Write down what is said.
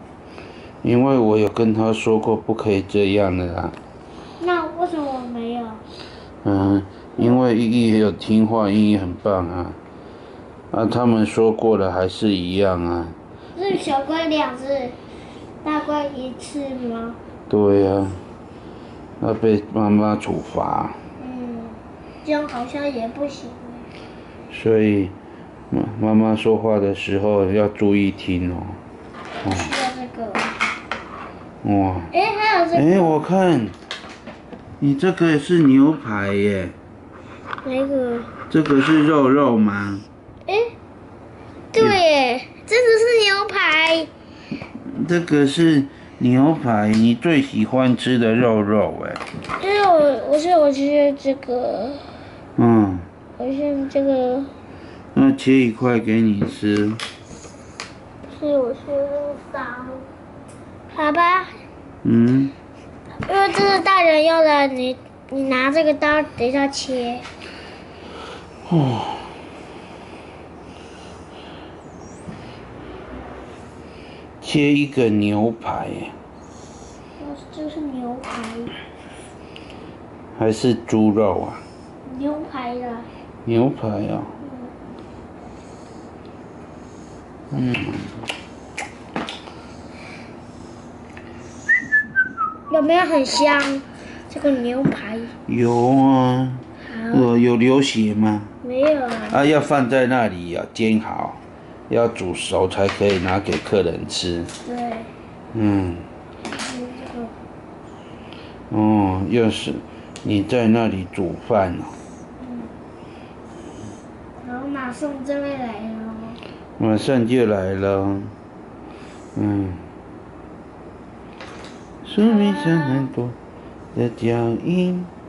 因为我有跟他说过不可以这样的啦。那为什么我没有？嗯，因为依依有听话，依依很棒啊。啊，他们说过了，还是一样啊。是小乖两次，大乖一次吗？对呀、那被妈妈处罚，嗯，这样好像也不行。所以妈妈妈说话的时候要注意听哦。需要这个。哇，哎，还有这哎，个。我看你这个是牛排耶，哪个？这个是肉肉吗？哎，对耶，真的是牛排。这个是牛排，你最喜欢吃的肉肉哎。因为我我是我吃这个，嗯，我是这个那切一块给你吃。是我是刀。好吧，嗯，因为这是大人用的，你你拿这个刀等一下切。哦，切一个牛排耶，这是牛排，还是猪肉啊？牛排的。牛排啊。嗯，有没有很香？这个牛排有啊。好，呃，有流血吗？没有啊？啊，要放在那里啊，煎好，要煮熟才可以拿给客人吃。对，嗯。哦，又是你在那里煮饭哦，然后马上就会来了。马上就来了。嗯，树林上很多的脚印，